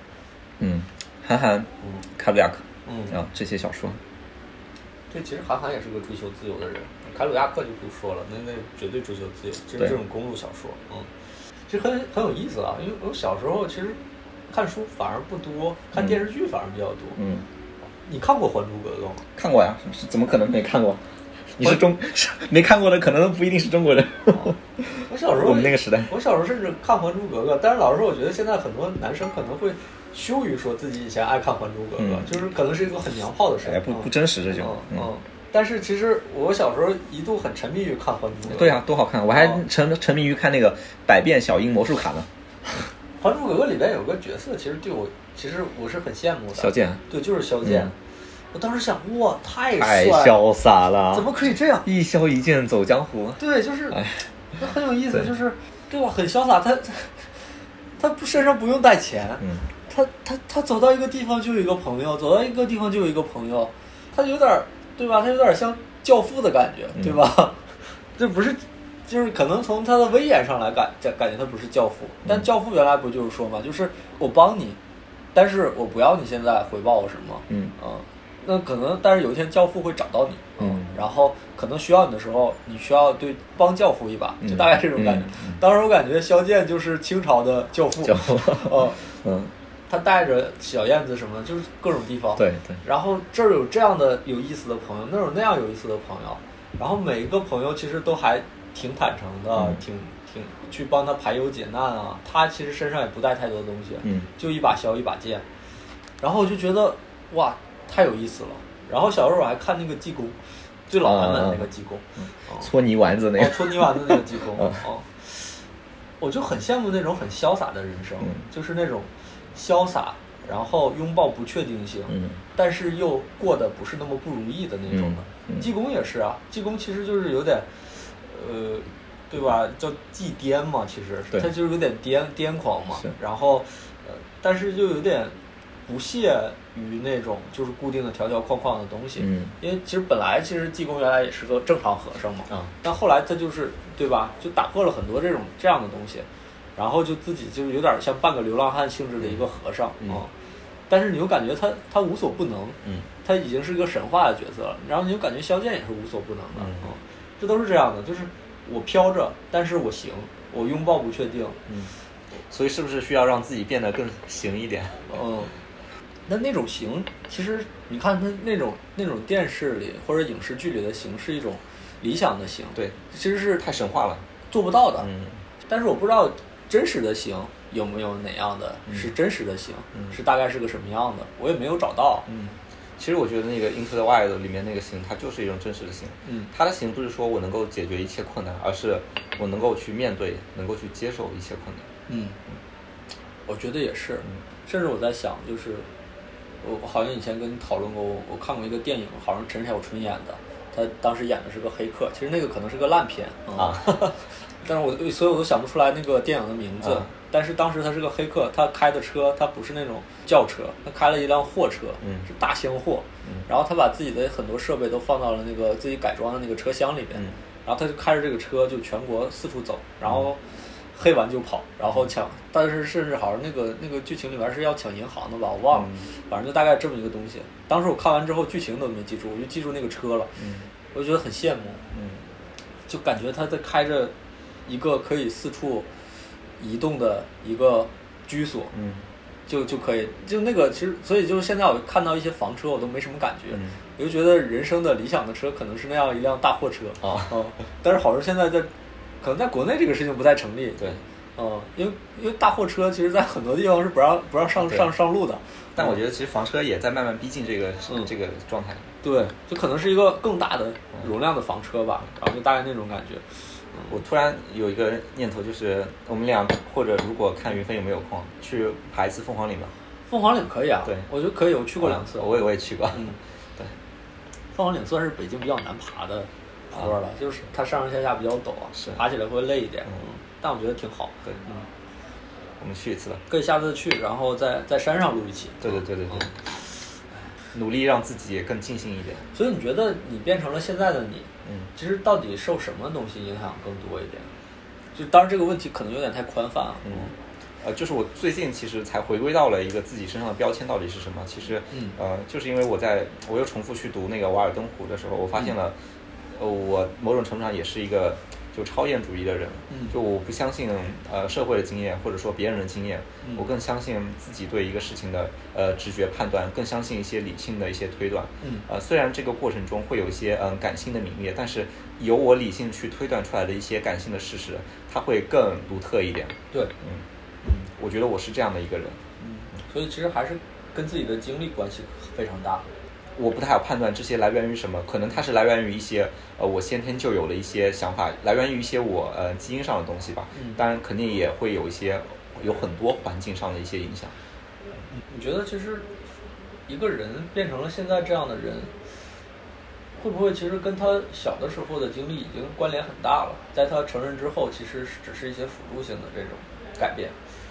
嗯，韩寒、嗯。卡鲁亚克嗯。啊这些小说，对，其实韩寒也是个追求自由的人，凯鲁亚克就不说了，那那绝对追求自由，就是这种公路小说，嗯，其实很很有意思啊，因为我小时候其实看书反而不多，看电视剧反而比较多。嗯。你看过《还珠格格》吗？看过呀，怎么可能没看过？你是中没看过的，可能不一定是中国人。我小时候我们那个时代我小时候甚至看《还珠格格》，但是老实说，我觉得现在很多男生可能会羞于说自己以前爱看《还珠格格》嗯就是可能是一个很娘炮的事哎，儿，嗯不不真实这种。嗯嗯。但是其实我小时候一度很沉迷于看《还珠格格》。对啊，多好看！我还哦沉沉迷于看那个《百变小樱魔术卡》呢。《还珠格格》里边有个角色，其实对我，其实我是很羡慕的。萧剑对，就是萧剑。嗯我当时想，哇，太太帅了，潇洒了，怎么可以这样？一萧一剑走江湖？对，就是，很有意思，就是对吧？很潇洒，他他身上不用带钱，嗯，他他他走到一个地方就有一个朋友，走到一个地方就有一个朋友，他有点儿对吧？他有点像教父的感觉，嗯对吧？这不是，就是可能从他的威严上来感感感觉他不是教父，嗯但教父原来不就是说嘛，就是我帮你，但是我不要你现在回报我什么，嗯那可能但是有一天教父会找到你，嗯然后可能需要你的时候，你需要对帮教父一把，就嗯大概这种感觉。嗯嗯当时我感觉肖剑就是清朝的教父，教父嗯，嗯，他带着小燕子什么，就是各种地方，对对，然后这儿有这样的有意思的朋友，那儿有那样有意思的朋友，然后每一个朋友其实都还挺坦诚的，嗯。挺挺去帮他排忧解难啊。他其实身上也不带太多东西，嗯。就一把箫一把剑。然后我就觉得哇，太有意思了。然后小时候我还看那个济公，最老版本的那个济公，哦。搓泥丸子那个，哦搓泥丸子那个济公，嗯。哦，我就很羡慕那种很潇洒的人生，嗯。就是那种潇洒，然后拥抱不确定性，嗯但是又过得不是那么不如意的那种的。济公也是啊，济公其实就是有点，呃，对吧？叫济癫嘛，其实他就是有点癫癫狂嘛。然后，呃，但是就有点不屑于那种就是固定的条条框框的东西。嗯因为其实本来其实济公原来也是个正常和尚嘛，啊但后来他就是对吧，就打破了很多这种这样的东西，然后就自己就是有点像半个流浪汉性质的一个和尚啊、嗯但是你又感觉他他无所不能，嗯。他已经是一个神话的角色了，然后你就感觉萧剑也是无所不能的，嗯。嗯，这都是这样的，就是我飘着，但是我行，我拥抱不确定，嗯，所以是不是需要让自己变得更行一点？嗯，那那种行，其实你看他那种那种电视里或者影视剧里的行是一种理想的行，对，其实是太神话了。做不到的，嗯。但是我不知道真实的行有没有哪样的、嗯。是真实的行，嗯。是大概是个什么样的，我也没有找到，嗯，其实我觉得那个《Into the Wild》里面那个行，它就是一种真实的行。嗯。它的行不是说我能够解决一切困难，而是我能够去面对，能够去接受一切困难。嗯，我觉得也是，嗯。甚至我在想，就是我我好像以前跟你讨论过，我我看过一个电影，好像陈小春演的，他当时演的是个黑客，其实那个可能是个烂片啊，但是我所以我都想不出来那个电影的名字。啊。但是当时他是个黑客，他开的车他不是那种轿车，他开了一辆货车，嗯。是大厢货，嗯。然后他把自己的很多设备都放到了那个自己改装的那个车厢里边，嗯。然后他就开着这个车就全国四处走，然后黑完就跑，然后抢，但是甚至好像那个那个剧情里面是要抢银行的吧，我忘了，嗯。反正就大概这么一个东西。当时我看完之后剧情都没记住，我就记住那个车了，嗯。我就觉得很羡慕，嗯。就感觉他在开着一个可以四处移动的一个居所，嗯。就就可以，就那个其实，所以就是现在我看到一些房车，我都没什么感觉，嗯。我就觉得人生的理想的车可能是那样一辆大货车。啊嗯 但是好像现在在，可能在国内这个事情不太成立，对。嗯，因为因为大货车其实在很多地方是不让不让上上上路的，但我觉得其实房车也在慢慢逼近这个、嗯。这个状态。对，就可能是一个更大的容量的房车吧，然后就大概那种感觉，我突然有一个念头，就是我们俩或者如果看云飞有没有空，去爬一次凤凰岭吧。凤凰岭可以啊，对我觉得可以，我去过两次，啊我也我也去过。嗯，对，凤凰岭算是北京比较难爬的坡了，就是它上上下下比较陡是爬起来会累一点，嗯嗯，但我觉得挺好，对嗯，我们去一次吧。可以下次去，然后在在山上录一期，对对对对对嗯，努力让自己更尽兴一点。所以你觉得你变成了现在的你，嗯。其实到底受什么东西影响更多一点？就当然这个问题可能有点太宽泛了，嗯，呃，就是我最近其实才回归到了一个自己身上的标签到底是什么。其实，嗯。呃，就是因为我在我又重复去读那个《瓦尔登湖》的时候，我发现了，呃，我某种程度上也是一个就超验主义的人。嗯就我不相信呃社会的经验或者说别人的经验，嗯我更相信自己对一个事情的呃直觉判断，更相信一些理性的一些推断。嗯呃，虽然这个过程中会有一些嗯、感性的泯灭，但是由我理性去推断出来的一些感性的事实，它会更独特一点。对，嗯，嗯我觉得我是这样的一个人，嗯，所以其实还是跟自己的经历关系非常大，我不太好判断这些来源于什么，可能它是来源于一些呃我先天就有的一些想法，来源于一些我呃基因上的东西吧。嗯当然肯定也会有一些有很多环境上的一些影响。你觉得其实一个人变成了现在这样的人，会不会其实跟他小的时候的经历已经关联很大了？在他成人之后，其实是只是一些辅助性的这种改变。